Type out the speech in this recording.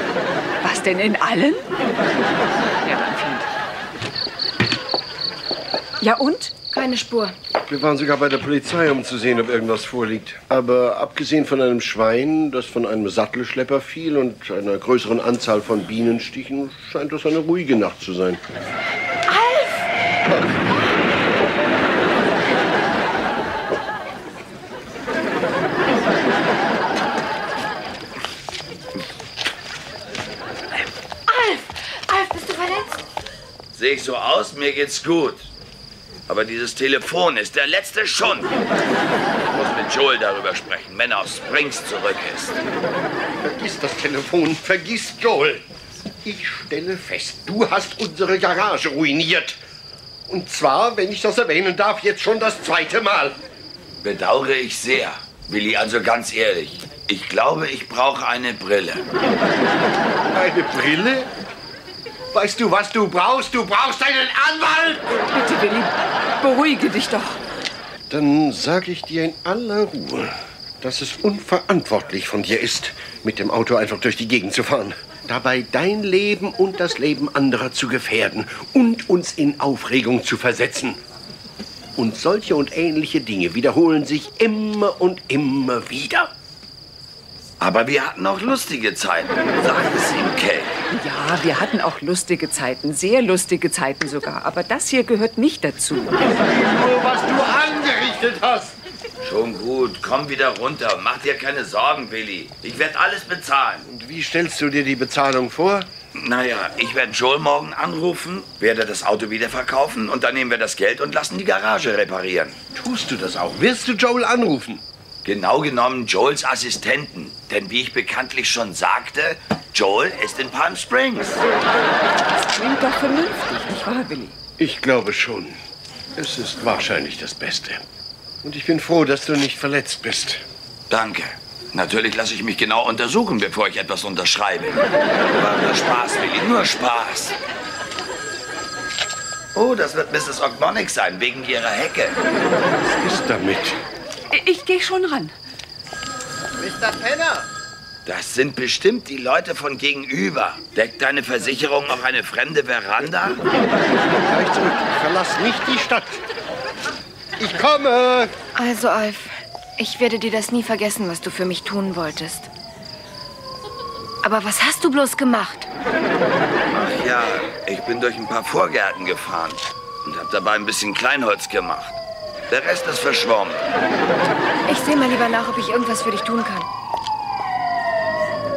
Was denn in allen? Ja, Manfred. Ja und? Keine Spur. Wir waren sogar bei der Polizei, um zu sehen, ob irgendwas vorliegt. Aber abgesehen von einem Schwein, das von einem Sattelschlepper fiel und einer größeren Anzahl von Bienenstichen, scheint das eine ruhige Nacht zu sein. Alf! Alf, bist du verletzt? Sehe ich so aus? Mir geht's gut. Aber dieses Telefon ist der letzte Schund. Ich muss mit Joel darüber sprechen, wenn er aus Springs zurück ist. Vergiss das Telefon, vergiss Joel. Ich stelle fest, du hast unsere Garage ruiniert. Und zwar, wenn ich das erwähnen darf, jetzt schon das zweite Mal. Bedauere ich sehr. Willi, also ganz ehrlich. Ich glaube, ich brauche eine Brille. Eine Brille? Weißt du, was du brauchst? Du brauchst einen Anwalt! Bitte, Willi, beruhige dich doch. Dann sage ich dir in aller Ruhe, dass es unverantwortlich von dir ist, mit dem Auto einfach durch die Gegend zu fahren. Dabei dein Leben und das Leben anderer zu gefährden und uns in Aufregung zu versetzen. Und solche und ähnliche Dinge wiederholen sich immer und immer wieder. Aber wir hatten auch lustige Zeiten, sagt es ihm Kay. Ja, wir hatten auch lustige Zeiten, sehr lustige Zeiten sogar. Aber das hier gehört nicht dazu. Nur was du angerichtet hast. Schon gut, komm wieder runter. Mach dir keine Sorgen, Willi. Ich werde alles bezahlen. Und wie stellst du dir die Bezahlung vor? Naja, ich werde Joel morgen anrufen, werde das Auto wieder verkaufen und dann nehmen wir das Geld und lassen die Garage reparieren. Tust du das auch? Wirst du Joel anrufen? Genau genommen Joels Assistenten. Denn wie ich bekanntlich schon sagte, Joel ist in Palm Springs. Das klingt doch vernünftig, nicht wahr, Willi? Ich glaube schon. Es ist wahrscheinlich das Beste. Und ich bin froh, dass du nicht verletzt bist. Danke. Natürlich lasse ich mich genau untersuchen, bevor ich etwas unterschreibe. War nur Spaß, Willi, nur Spaß. Oh, das wird Mrs. Ogmonic sein, wegen ihrer Hecke. Was ist damit? Ich, ich gehe schon ran. Mr. Penner! Das sind bestimmt die Leute von gegenüber. Deckt deine Versicherung auch eine fremde Veranda? Gleich zurück. Ich verlasse nicht die Stadt. Ich komme! Also, Alf, ich werde dir das nie vergessen, was du für mich tun wolltest. Aber was hast du bloß gemacht? Ach ja, ich bin durch ein paar Vorgärten gefahren und habe dabei ein bisschen Kleinholz gemacht. Der Rest ist verschwommen. Ich sehe mal lieber nach, ob ich irgendwas für dich tun kann.